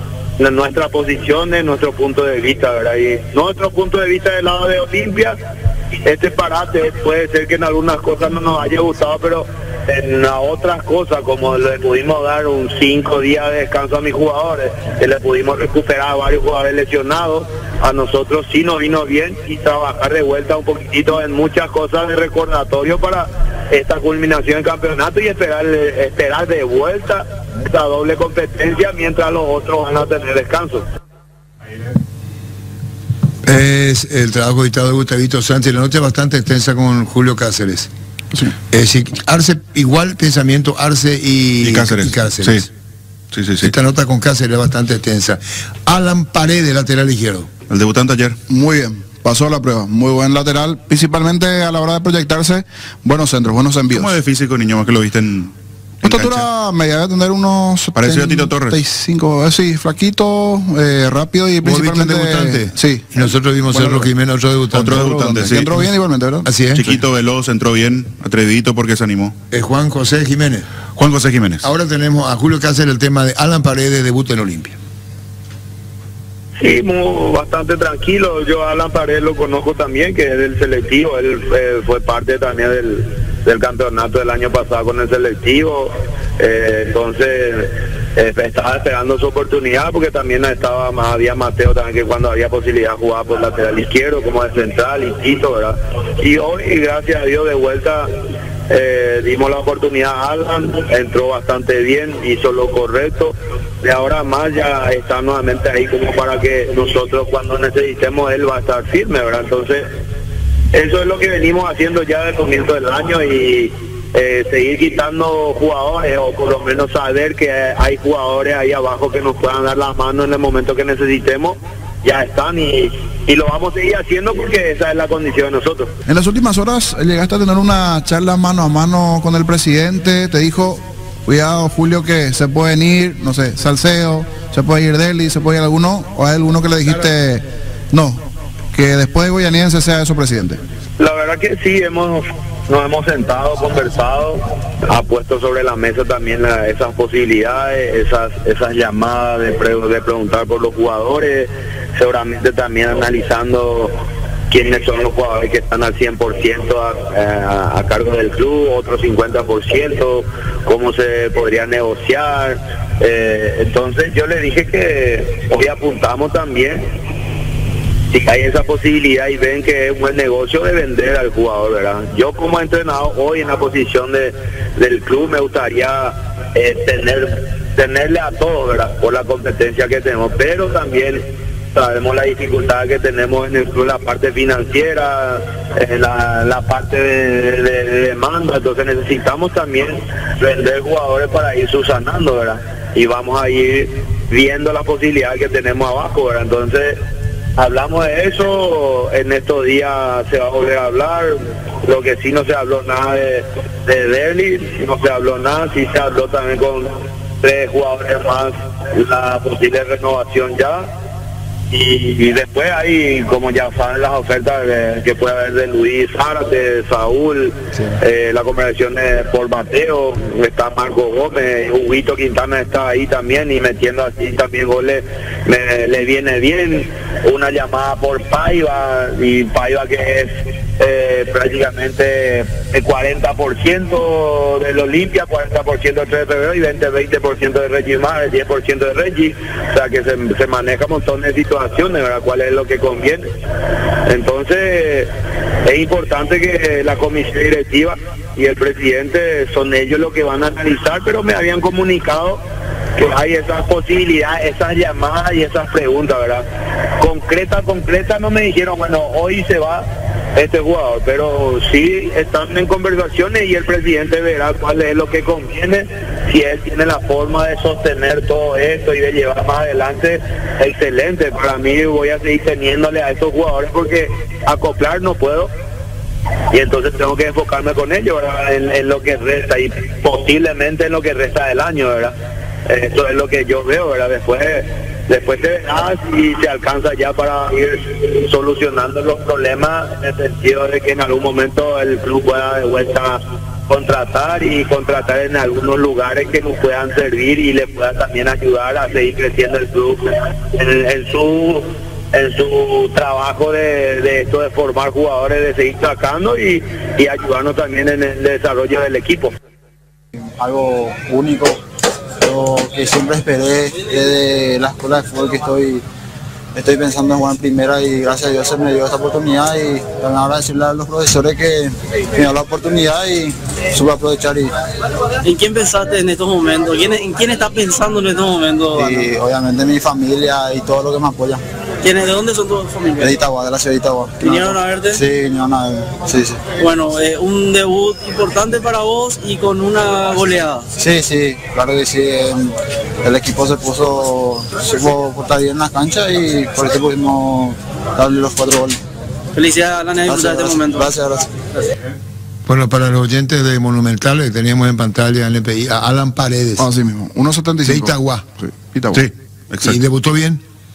en nuestra posición, nuestro punto de vista, ¿verdad? Y nuestro punto de vista del lado de Olimpia este parate puede ser que en algunas cosas no nos haya gustado, pero en otras cosas, como le pudimos dar un cinco días de descanso a mis jugadores, le pudimos recuperar a varios jugadores lesionados, a nosotros sí nos vino bien y trabajar de vuelta un poquitito en muchas cosas de recordatorio para esta culminación del campeonato y esperar, esperar de vuelta esta doble competencia mientras los otros van a tener descanso. Es el trabajo editado de Gustavito Sánchez, la noche bastante extensa con Julio Cáceres. Es decir, Arce, igual pensamiento Arce y, Y Cáceres. y Cáceres. Sí. Sí, sí, sí. Esta nota con Cáceres es bastante extensa. Alan Paredes, lateral izquierdo. El debutante ayer. Muy bien, pasó la prueba. Muy buen lateral, principalmente a la hora de proyectarse, buenos centros, buenos envíos. ¿Cómo es de físico, niño, más que lo viste en, cancha? Estatura media debe tener unos Parecido a Tito Torres. 75, eh, sí, flaquito, eh, rápido y ¿Vos viste un principalmente debutante? Sí. Y nosotros vimos Bueno, Jiménez, otro debutante. Otro debutante, sí. entró bien igualmente, ¿verdad? Así es. Chiquito, veloz, entró bien, atrevidito porque se animó. Es Juan José Jiménez. Juan José Jiménez. Ahora tenemos a Julio Cáceres el tema de Alan Paredes, debut en Olimpia. Sí, muy, bastante tranquilo. Yo a Alan Paredes lo conozco también, que es del selectivo. Él eh, fue parte también del, del campeonato del año pasado con el selectivo. Eh, entonces, eh, estaba esperando su oportunidad porque también estaba más, había Mateo también que cuando había posibilidad jugar por lateral izquierdo, como de central, y ¿verdad? Y hoy, gracias a Dios, de vuelta eh, dimos la oportunidad a Alan, entró bastante bien, hizo lo correcto. De ahora más ya está nuevamente ahí como para que nosotros cuando necesitemos él va a estar firme, ¿verdad? Entonces, eso es lo que venimos haciendo ya desde comienzo del año y eh, seguir quitando jugadores o por lo menos saber que hay jugadores ahí abajo que nos puedan dar la mano en el momento que necesitemos, ya están y, y lo vamos a seguir haciendo porque esa es la condición de nosotros. En las últimas horas eh, llegaste a tener una charla mano a mano con el presidente, te dijo, cuidado Julio que se pueden ir, no sé, Salceo, se puede ir Deli, se puede ir alguno, o hay alguno que le dijiste, no, que después de Goyaniense sea su presidente. La verdad que sí, hemos nos hemos sentado, conversado, ha puesto sobre la mesa también la- esas posibilidades, esas esas llamadas de, pre- de preguntar por los jugadores, seguramente también analizando quiénes son los jugadores que están al 100% a, a- a cargo del club, otro 50%, cómo se podría negociar. Eh, entonces yo le dije que hoy apuntamos también si hay esa posibilidad y ven que es un buen negocio de vender al jugador, ¿verdad? Yo como entrenador hoy en la posición de, del club me gustaría eh, tener tenerle a todos, ¿verdad? Por la competencia que tenemos, pero también sabemos la dificultad que tenemos en el club, la parte financiera, eh, la, la parte de, de- de demanda, entonces necesitamos también vender jugadores para ir subsanando, ¿verdad? Y vamos a ir viendo la posibilidad que tenemos abajo, ¿verdad? Entonces Hablamos de eso, en estos días se va a volver a hablar, lo que sí no se habló nada de, de Delhi, no se habló nada, sí se habló también con tres jugadores más la posible renovación ya. Y, y después hay, como ya saben, las ofertas de- que puede haber de Luis Zárate, Saúl, eh, la conversación de por Mateo, está Marco Gómez, Huguito Quintana está ahí también y metiendo así también goles me, le viene bien. Una llamada por Paiva y Paiva que es eh, prácticamente el 40% del Olimpia, 40% del 3 de febrero y 20, 20% de Reggie Mar, el 10% de Reggie. O sea que se, se maneja un montón de situaciones, ¿verdad? ¿Cuál es lo que conviene? Entonces, es importante que la comisión directiva y el presidente son ellos los que van a analizar, pero me habían comunicado que hay esas posibilidades, esas llamadas y esas preguntas, ¿verdad? Concreta, concreta, no me dijeron, bueno, hoy se va este jugador, pero sí están en conversaciones y el presidente verá cuál es lo que conviene, si él tiene la forma de sostener todo esto y de llevar más adelante, excelente, para mí voy a seguir teniéndole a estos jugadores porque acoplar no puedo, y entonces tengo que enfocarme con ellos. En, en lo que resta y posiblemente en lo que resta del año, ¿verdad? Eso es lo que yo veo, ¿verdad? Después, después se verá si se alcanza ya para ir solucionando los problemas en el sentido de que en algún momento el club pueda de vuelta contratar y contratar en algunos lugares que nos puedan servir y le pueda también ayudar a seguir creciendo el club en, en su en su trabajo de, de esto de formar jugadores, de seguir sacando y, y ayudarnos también en el desarrollo del equipo. algo único, lo que siempre esperé desde la escuela de fútbol que estoy, estoy pensando en jugar en primera y gracias a Dios se me dio esta oportunidad y también ahora decirle a los profesores que me dio la oportunidad y supe aprovechar y, ¿En quién pensaste en estos momentos? ¿Quién- ¿En quién estás pensando en estos momentos? y obviamente mi familia y todo lo que me apoya. ¿Quiénes, ¿De dónde son tus De familiares? Itagua, de la ciudad de Itagua. ¿Vinieron a verte? Sí, vinieron a verme. Sí, sí. Bueno, eh, un debut importante para vos y con una goleada. Sí, sí, claro que sí. em, El equipo se puso, supo portar bien en la cancha y por eso pudimos darle los cuatro goles. Felicidades, Alan, disfrutar de este momento. Gracias, gracias. Bueno, para los oyentes de Monumental, le teníamos en pantalla en el PI a Alan Paredes. Así mismo, 1.75. De Itagua. Sí, Itagua. Sí, exacto. ¿Y debutó bien?